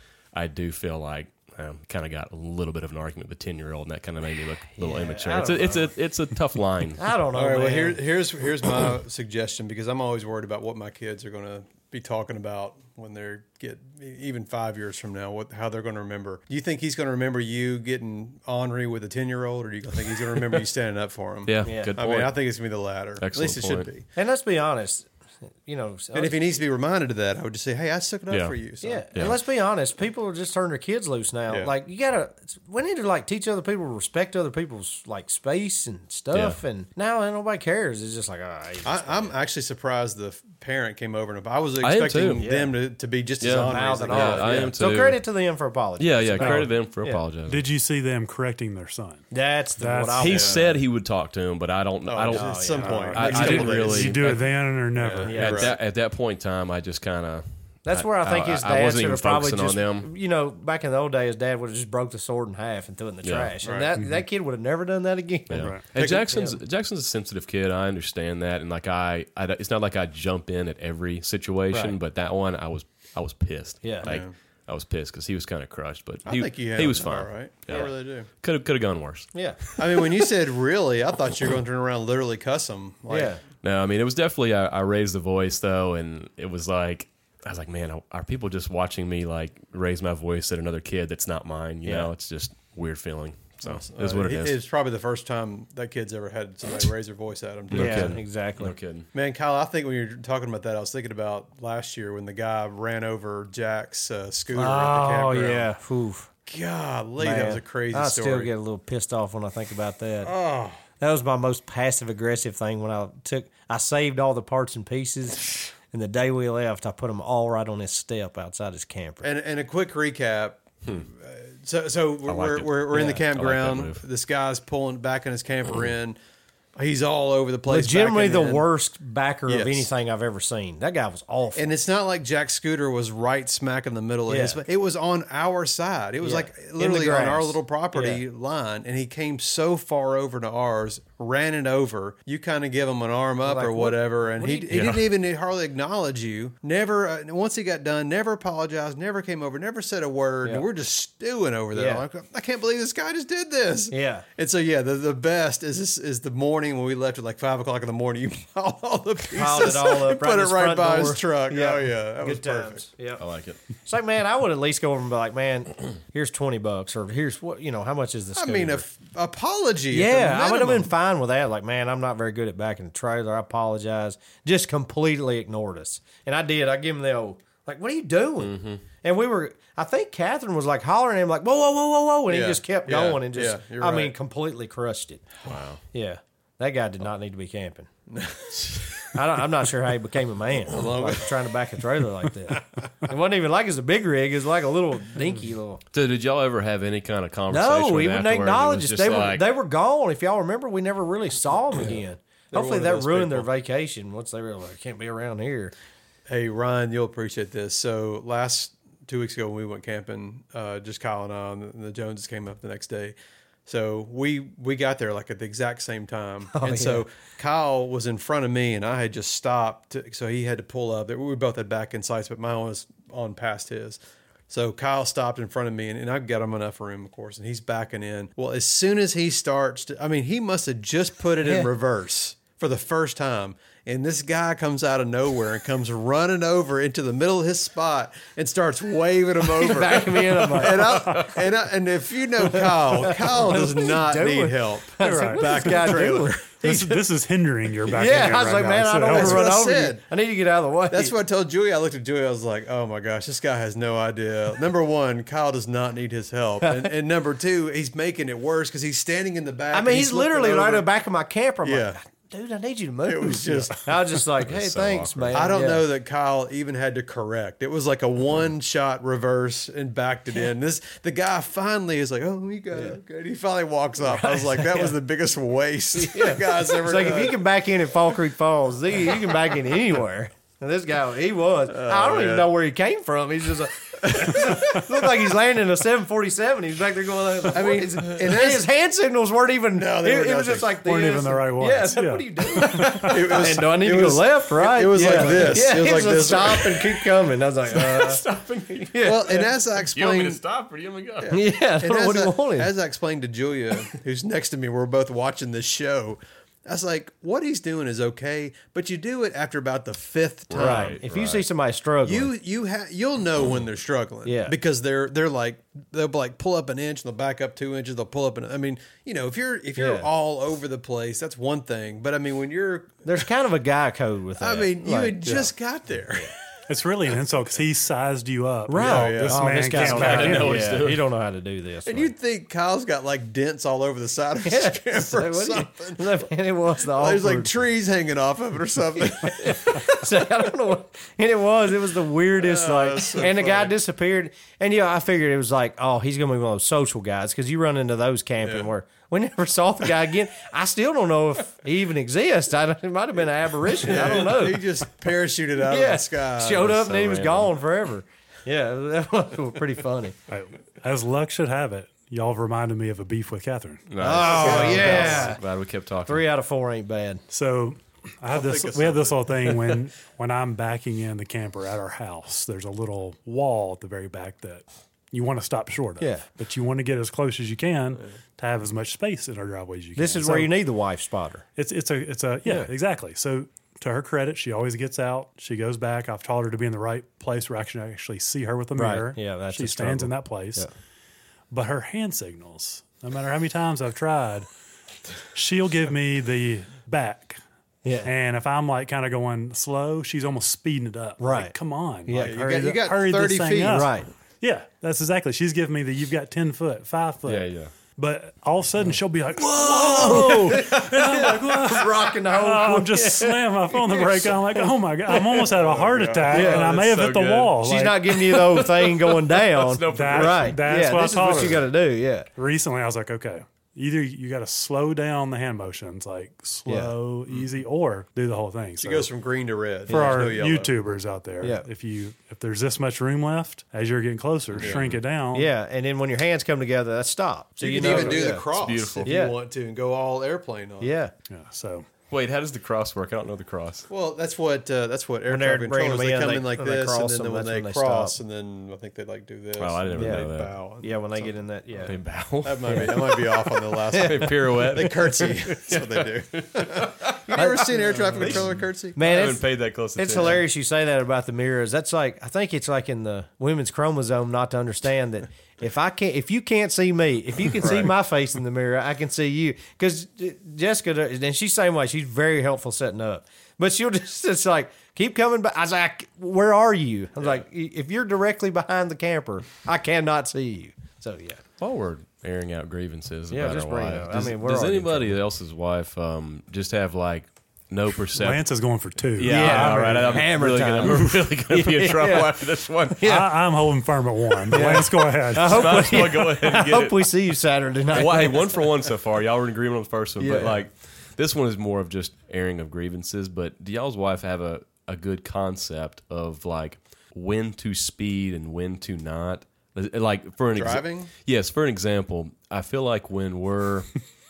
I do feel like um, kind of got a little bit of an argument with the ten year old, and that kind of made me look a little immature. I It's a, don't it's a it's a tough line. I don't know. All right. Well, Oh, man. here, here's here's my suggestion because I'm always worried about what my kids are going to be talking about when they are get e, even five years from now. What how they're going to remember? Do you think he's going to remember you getting ornery with a ten year old, or do you think he's going to remember you standing up for him? yeah, Yeah. good I point. mean, I think it's going to be the latter. At Excellent least it point. should be. and let's be honest. You know, And if he needs to be reminded of that, I would just say, "Hey, I stuck it up Yeah. for you." son." Yeah. Yeah. and let's be honest, people are just turning their kids loose now. Yeah. Like you gotta, it's- we need to like teach other people to respect other people's like space and stuff. And now and nobody cares. It's just like, all right, I, I'm actually surprised the f- parent came over, and I was am expecting too. them to, to be just Yeah. as honest. mouthing as they off. were. I am So too. credit to them for apologizing. yeah, yeah. No, Credit them for yeah. apologizing. Did you see them correcting their son? That's the That's- what I. he want. said he would talk to him, but I don't. know. I don't. At some point, I- Oh, Next I didn't couple days. really- You do it then or never. at right. that at that point in time, I just kind of. That's where I think his I- I dad wasn't should even have probably focusing on just, them. you know, back in the old days, dad would have just broke the sword in half and threw it in the Yeah. Mm-hmm. trash, and Right. that that kid would have never done that again. Yeah. Right. And Jackson's Jackson's a sensitive kid. I understand that, and like I, I, it's not like I jump in at every situation, Right. but that one I was, I was pissed. Yeah. like Yeah. I was pissed because he was kind of crushed, but I he, think you he was fine. All right, I Yeah. really do. Could have could have gone worse. Yeah, I mean, when you said really, I thought you were going to turn around and literally cuss him. Like, yeah. No, I mean it was definitely I, I raised the voice though, and it was like I was like, man, are people just watching me like raise my voice at another kid that's not mine? You Yeah. know, it's just weird feeling. So it's what it uh, it- is. It's probably the first time that kid's ever had somebody raise their voice at him. too. yeah, kidding. exactly. No kidding. Man, Kyle, I think when you're talking about that, I was thinking about last year when the guy ran over Jack's uh, scooter at the Oh campground. yeah, Oof. Golly, that was a Man, crazy I story. still get a little pissed off when I think about that. Oh. That was my most passive aggressive thing when I took I saved all the parts and pieces and the day we left I put them all right on his step outside his camper. And and a quick recap. Uh, So so we're liked we're, Hmm. it. we're, we're Yeah, I in the like that campground. move. this guy's pulling back in his camper in. He's all over the place. Legitimately backing the in. worst backer Yes. of anything I've ever seen. That guy was awful. And it's not like Jack Scooter was right smack in the middle Yeah. of his. It was on our side. It was Yeah. like In the literally on our grass. little Yeah. property line, and he came so far over to ours, ran it over. You kind of give him an arm up Like, or what- whatever, and what he, are you he didn't even hardly acknowledge you. Never uh, once he got done, never apologized, never came over, never said a word, Yeah. and we're just stewing over there. Yeah. Like, I can't believe this guy just did this. Yeah. And so yeah, the, the best is this is the morning when we left at like five o'clock in the morning. You piled all the pieces, Piled it all up and right put in it his right front by door. his truck. Yeah. Oh yeah, that was Good perfect. times. Yeah. I like it. It's like, man, I would at least go over and be like, man, here's 20 bucks or here's what, you know, how much is this? I mean, a f- apology. at the Yeah, I would have been minimum. fine with that. Like, man, I'm not very good at backing the trailer. I apologize. Just completely ignored us. And I did. I give him the old, like, what are you doing? Mm-hmm. And we were, I think Catherine was like hollering at him, like, whoa, whoa, whoa, whoa, whoa. And Yeah, he just kept yeah, going and just, yeah, you're I right. mean, completely crushed it. Wow. Yeah. That guy did not need to be camping. I don't, I'm not sure how he became a man like, trying to back a trailer like that. It wasn't even like it's a big rig. It's like a little dinky little. So did y'all ever have any kind of conversation? No, with we him wouldn't afterwards? It acknowledge was us. just They were like- they were gone. If y'all remember, we never really saw them again. Hopefully, one of that those ruined their vacation once they realized like, can't be around here. Hey Ryan, you'll appreciate this. So last two weeks ago when we went camping, uh, just Kyle and I, and the- the Joneses came up the next day. So we we got there like at the exact same time, Oh, and so Kyle was in front of me, and I had just stopped. to- so he had to pull up. We both had back in sights, but mine was on past his. So Kyle stopped in front of me, and, and I've got him enough room, of course, and he's backing in. Well, as soon as he starts, to, I mean, he must have just put it in reverse for the first time. And this guy comes out of nowhere and comes running over into the middle of his spot and starts waving him over. Backing me in, I'm like, And, I, and, I, and if you know Kyle, Kyle does he not doing? need help. right. What's this Back in the guy trailer. doing? This, this is hindering your back. yeah, end I was like, right now. man, I So don't that want that's to was- run what I over you. said. I need to get out of the way. That's what I told Julie. I looked at Julie. I was like, "Oh my gosh, this guy has no idea." Number one, Kyle does not need his help, and, and number two, he's making it worse because he's standing in the back. I and mean. He's looking literally right over. in the back of my camper. I'm Yeah. like, dude, I need you to move. It was just- I was just like, hey, so thanks, awkward. man. I don't Yeah. Mm-hmm. know that Kyle even had to correct. It was like a one shot reverse and backed it in. This the guy finally is like, oh, we got it. good." He finally walks off. I was like, that was the biggest waste the guy's ever. It's like if done. you can back in at Fall Creek Falls, you you can back in anywhere. And this guy, he was. I don't even know where he came from. He's just a, looked like he's landing a 747. He's back there going. Like, I mean, and his hand signals weren't even. No, No, it, they were it was just nothing. like Weren't this. even the right ones. Yeah, so Yeah. What are you doing? It was- And do I need it to go was- left, right? It was Yeah. like this. Yeah, it was like just this. Stop and keep coming. I was like, uh, Well, and as I explained, stop or you want me to go? yeah. I don't and know as, what do I, you want? as I explained to Julia, who's next to me, we're both watching this show. I was like, what he's doing is okay, but you do it after about the fifth time. Right. If you see somebody struggling, You you ha- you'll know when they're struggling. Yeah. Because they're they're like they'll like pull up an inch, they'll back up two inches, they'll pull up an I mean, you know, if you're if you're Yeah. all over the place, that's one thing. But I mean when you're there's kind of a guy code with I that. mean, you Like, had yeah. just got there. It's really an insult because he sized you up. Right. Oh, This Oh, man this guy can't don't back know in. how know to- what he's yeah, doing. He don't know how to do this. And one. you'd think Kyle's got like dents all over the side of his camper So or what do you- something. and it was the There's like awkward. trees hanging off of it or something. so, I don't know what, and it was it was the weirdest like Oh, so and the guy disappeared and you know I figured it was like oh he's gonna be one of those social guys because you run into those camping where we never saw the guy again I still don't know if he even exists I don't- he might have been an apparition I don't know he just parachuted out of the sky. showed up and so he was random. gone forever yeah that was pretty funny As luck should have it, y'all have reminded me of a beef with Catherine. oh yeah Glad we kept talking. three out of four ain't bad So I have this. think of We have this little thing when when I'm backing in the camper at our house. There's a little wall at the very back that you want to stop short of. Yeah. But you want to get as close as you can to have as much space in our driveway as you can. this is where you need the wife spotter It's it's a it's a yeah, exactly. So to her credit, she always gets out. She goes back. I've taught her to be in the right place where I can actually see her with a Right. mirror. Yeah, that's she a stands struggle. in that place. But her hand signals, no matter how many times I've tried, she'll give me the back. Yeah. And if I'm like kind of going slow, she's almost speeding it up. Like, Right. come on. Yeah, Like, you hurry got- you th- got hurry this 30 thing feet. up. right Yeah, that's exactly. She's giving me the you've got ten foot, five foot. Yeah, yeah. But all of a sudden she'll be like, Whoa! rocking the whole I'll just slam my phone the brake. on. I'm like, oh my god, I'm almost had a heart attack, and I may have that's hit so the good. wall. She's Like, not giving you the whole thing going down. That- right. that's yeah, what I this told is what you her. got to do. Yeah. Recently, I was like, okay, either you got to slow down the hand motions, like slow, easy, or do the whole thing. She So goes from green to red. for There's our no yellow. YouTubers out there, Yeah. if you if there's this much room left as you're getting closer, shrink it down. Yeah. And then when your hands come together, that's stop. So You, you, can know. even do yeah. the cross if beautiful. Yeah. you want to and go all airplane on. it. Yeah. Yeah, so Wait, how does the cross work? I don't know the cross. Well, that's what uh, that's what air they're traffic bringing controllers they them in, come they- in like when they this, and cross then them, when that's they when they cross, stop. and then I think they like do this. Oh, I didn't and know they that. bow. Yeah. When they get in that. Yeah. They bow. That might be that might be off on the last. one. They pirouette. They curtsy. That's what they do. you ever seen air traffic controller curtsy? I Man, haven't it's, paid that close attention. it's hilarious you say that about the mirrors. That's like I think it's like in the women's chromosome not to understand that if I can't if you can't see me if you can see my face in the mirror I can see you because Jessica and she's same way she's very helpful setting up but she'll just it's like keep coming back I was like where are you I was like if you're directly behind the camper I cannot see you so yeah While we're airing out grievances Yeah, about just our bring it wives, up. I does, mean, we're does already in anybody else's wife um, just have like no perception? Lance is going for two. Yeah, Yeah, all right. I'm hammer really time. gonna, we're really going to be in trouble Yeah. after this one. I, I'm holding firm at one. But Lance, go ahead. I hope Might as well go ahead and I get hope it. we see you Saturday night Well, hey, one for one so far. Y'all were in agreement on the first one, but Yeah. like this one is more of just airing of grievances. But do y'all's wife have a, a good concept of like when to speed and when to not? Like for an exa- Driving? yes, for an example, I feel like when we're